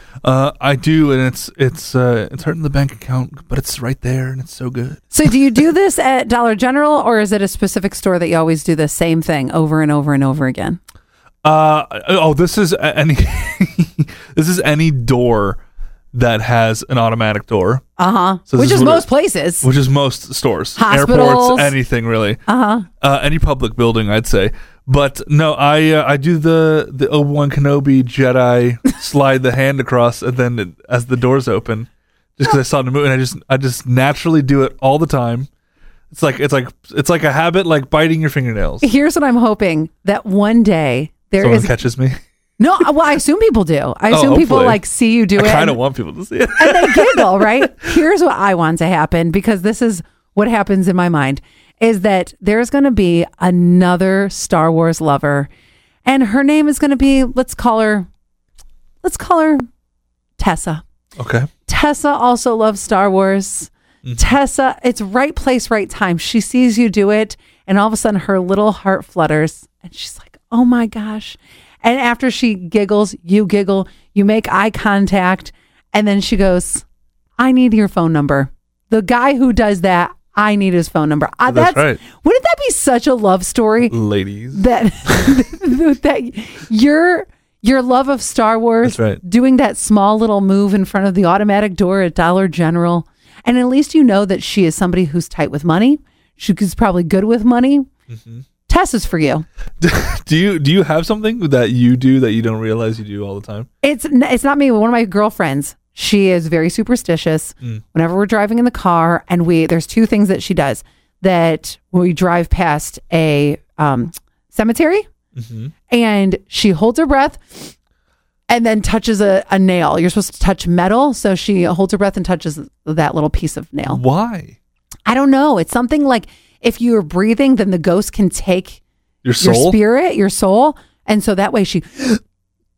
Uh, I do, and it's it's uh, it's hurting the bank account, but it's right there, and it's so good. So do you do this at Dollar General or is it a specific store that you always do the same thing over and over and over again? Uh, oh, this is a- any this is any door that has an automatic door, Uh-huh. So this Which is is, what it- most places. which is most stores, Hospitals. airports, anything really, Uh-huh. uh, any public building, I'd say. But no, I uh, I do the the Obi Wan Kenobi Jedi slide the hand across, and then it, as the doors open, just because I saw it in the movie, and I just I just naturally do it all the time. It's like it's like it's like a habit, like biting your fingernails. Here's what I'm hoping that one day there Someone is catches me. No, uh, well, I assume people do. I Oh, assume people hopefully. like see you do it. I kind and- of want people to see it. and they giggle, right? Here's what I want to happen because this is what happens in my mind is that there's going to be another Star Wars lover and her name is going to be let's call her let's call her Tessa. Okay. Tessa also loves Star Wars. Mm-hmm. Tessa, it's right place, right time. She sees you do it, and all of a sudden her little heart flutters and she's like, oh my gosh. And after she giggles, you giggle, you make eye contact, and then she goes, I need your phone number. The guy who does that, I need his phone number. I- That's right. Wouldn't that be such a love story Ladies. that that your your love of Star Wars, That's right. doing that small little move in front of the automatic door at Dollar General, and at least you know that she is somebody who's tight with money. She's probably good with money. Mm-hmm. Tess is for you. Do you do you have something that you do that you don't realize you do all the time? It's n- it's not me. One of my girlfriends. She is very superstitious. Whenever we're driving in the car, and we there's two things that she does. That we drive past a um, cemetery, and she holds her breath, and then touches a, a nail. You're supposed to touch metal, so she holds her breath and touches that little piece of nail. Why? I don't know. It's something like if you're breathing, then the ghost can take Your soul. your spirit, your soul, and so that way she